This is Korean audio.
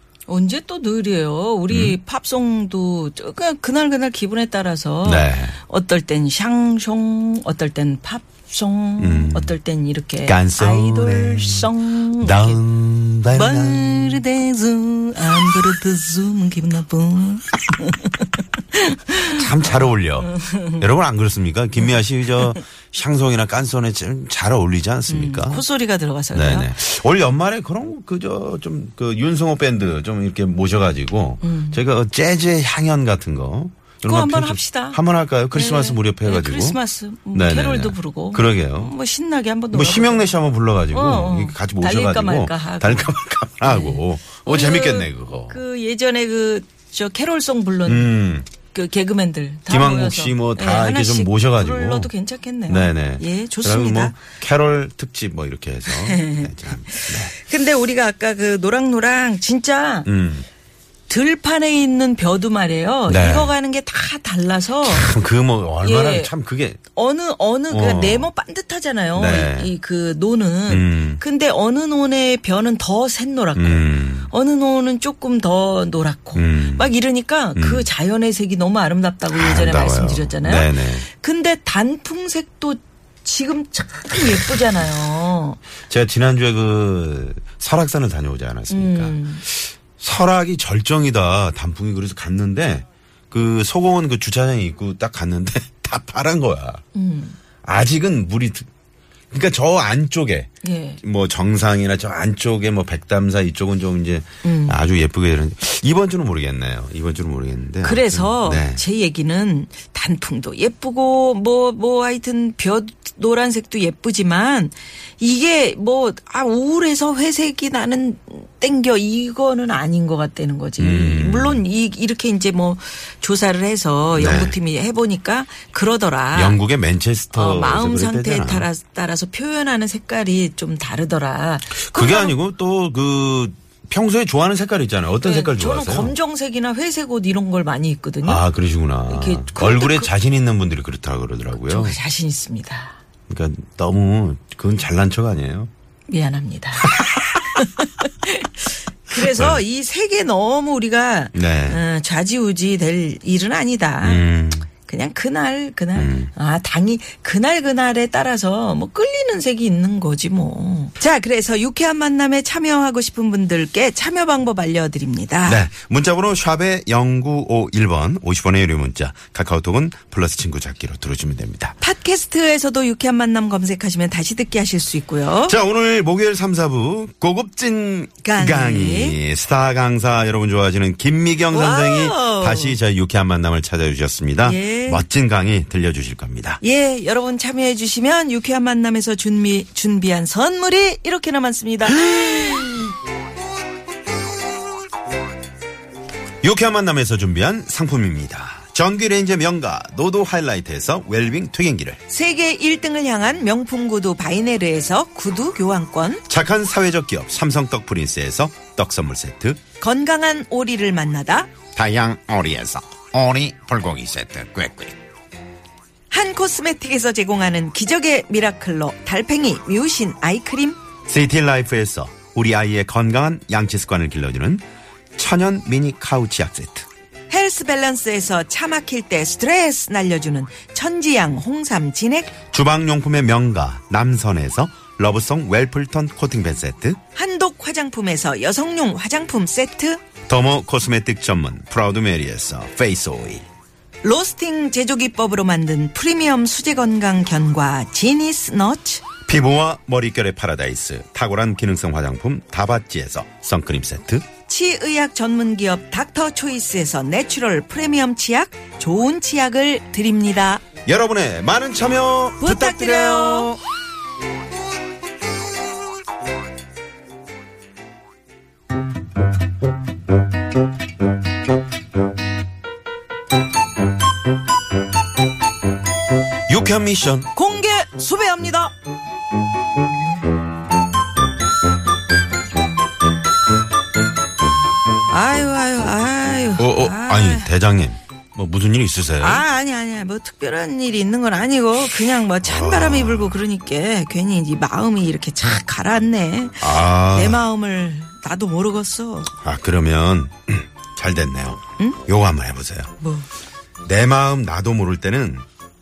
언제 또 늘이에요. 우리 팝송도 저- 그냥 그날 그날 기분에 따라서 네. 어떨 땐 샹송, 어떨 땐 팝송, 어떨 땐 이렇게 깐송. 아이돌송 이렇게 당, 당, 당. 바르데즈 안 바르데즈 기분 나쁨 어? 참 잘 어울려. 여러분 안 그렇습니까? 김미아 씨 저 샹송이나 깐손에 좀잘 어울리지 않습니까? 콧소리가 들어가서 그래요. 네네. 올 연말에 그런 그저 좀 그 윤성호 밴드 좀 이렇게 모셔가지고 저희가 어, 재즈의 향연 같은 거. 이런 음. 그거 거 한번 펼쳐- 합시다. 한번 할까요? 크리스마스 네. 무렵 해가지고. 네, 크리스마스 음, 네네네. 캐롤도 부르고. 그러게요. 뭐 신나게 한번 뭐 놀아보자. 심영래 씨 한번 불러가지고 어, 어. 이렇게 같이 달릴까 모셔가지고 말까 하고. 달릴까 말까 하고. 어 우리 재밌겠네 그거. 그 예전에 그 저 캐롤송 불렀 음. 그 개그맨들 다 김한국 모여서. 씨뭐다 예, 이렇게 좀 하나씩 모셔가지고. 불러도 괜찮겠네요. 네네. 예, 그러면 좋습니다. 뭐 캐롤 특집 뭐 이렇게 해서. 네, 참. 네. 근데 우리가 아까 그 노랑노랑 진짜 음. 들판에 있는 벼도 말이에요. 네. 익어가는 게 다 달라서 그 뭐 얼마나 예. 참 그게 어느 어느 그 어. 네모 반듯하잖아요. 네. 이 그 노는. 음. 근데 어느 논의 벼는 더 샛노랗고 음. 어느 논은 조금 더 노랗고 음. 막 이러니까 그 자연의 색이 너무 아름답다고 예전에 아름다워요. 말씀드렸잖아요. 네네. 근데 단풍색도 지금 참 예쁘잖아요. 제가 지난주에 그 설악산을 다녀오지 않았습니까? 음. 설악이 절정이다. 단풍이 그래서 갔는데 그 소공원 음. 그 주차장에 있고 딱 갔는데 다 파란 거야. 아직은 물이 드- 그러니까 저 안쪽에 예. 뭐 정상이나 저 안쪽에 뭐 백담사 이쪽은 좀 이제 음. 아주 예쁘게 되는 이번 주는 모르겠네요. 이번 주는 모르겠는데. 그래서 아무튼, 네. 제 얘기는 단풍도 예쁘고 뭐 뭐 하여튼 벼 노란색도 예쁘지만 이게 뭐 아 우울해서 회색이 나는 땡겨 이거는 아닌 것 같다는 거지. 물론 이, 이렇게 이제 뭐 조사를 해서 음. 네. 연구팀이 해보니까 그러더라. 영국의 맨체스터 아. 어, 마음 상태에 라 따라, 따라서 표현하는 색깔이 좀 다르더라. 그게 그럼 아니고 또 그 평소에 좋아하는 색깔 있잖아요. 어떤 네, 색깔 저는 좋아하세요? 검정색이나 회색 옷 이런 걸 많이 입거든요. 아 그러시구나. 이렇게 그- 얼굴에 그- 자신 있는 분들이 그렇다 그러더라고요. 정말 자신 있습니다. 그러니까 너무 그건 잘난 척 아니에요? 미안합니다. 그래서 이 세계 너무 우리가 네. 어, 좌지우지 될 일은 아니다. 음. 그냥 그날 그날 아 당이 그날 그날에 따라서 뭐 끌리는 색이 있는 거지 뭐. 자 그래서 유쾌한 만남에 참여하고 싶은 분들께 참여 방법 알려드립니다. 네. 문자번호 샵에 0951번 50원의 유료 문자 카카오톡은 플러스 친구 찾기로 들어주면 됩니다. 팟캐스트에서도 유쾌한 만남 검색하시면 다시 듣기 하실 수 있고요. 자 오늘 목요일 3, 4부 고급진 강의. 강의, 스타 강사 여러분 좋아하시는 김미경 선생이 와우. 다시 저희 유쾌한 만남을 찾아주셨습니다. 예. 멋진 강의 들려주실 겁니다. 예, 여러분 참여해 주시면 유쾌한 만남에서 준비 준비한 선물이 이렇게 남았습니다. 유쾌한 만남에서 준비한 상품입니다. 전기레인지 명가 노도 하이라이트에서 웰빙 튀김기를 세계 1등을 향한 명품 구두 바이네르에서 구두 교환권, 착한 사회적 기업 삼성떡 프린스에서 떡 선물 세트 건강한 오리를 만나다 다양 오리에서 오리 불고기 세트 꾀꾀 한 코스메틱에서 제공하는 기적의 미라클로 달팽이 뮤신 아이크림, 시티라이프에서 우리 아이의 건강한 양치 습관을 길러주는 천연 미니 카우치 약 세트 헬스 밸런스에서 차 막힐 때 스트레스 날려주는 천지양 홍삼 진액, 주방용품의 명가 남선에서 러브송 웰플턴 코팅팬 세트 한독 화장품에서 여성용 화장품 세트, 더모 코스메틱 전문 프라우드 메리에서 페이스 오일 로스팅 제조기법으로 만든 프리미엄 수제 건강 견과 지니스 너츠 피부와 머릿결의 파라다이스 탁월한 기능성 화장품 다바찌에서 선크림 세트 치의학 전문 기업 닥터 초이스에서 내추럴 프리미엄 치약 좋은 치약을 드립니다. 여러분의 많은 참여 부탁드려요. 부탁드려요. 유쾌한 미션 공개 수배합니다. 아유 아유 아유. 어, 어, 아니 대장님 뭐 무슨 일 있으세요? 아, 아니, 아니, 뭐 특별한 일이 있는 건 아니고, 그냥 뭐 찬바람이 아. 불고 그러니까 괜히 이 마음이 이렇게 착 가라앉네. 아, 내 마음을 나도 모르겠어. 아, 그러면 잘 됐네요. 요거 한번 해보세요. 뭐. 내 마음 나도 모를 때는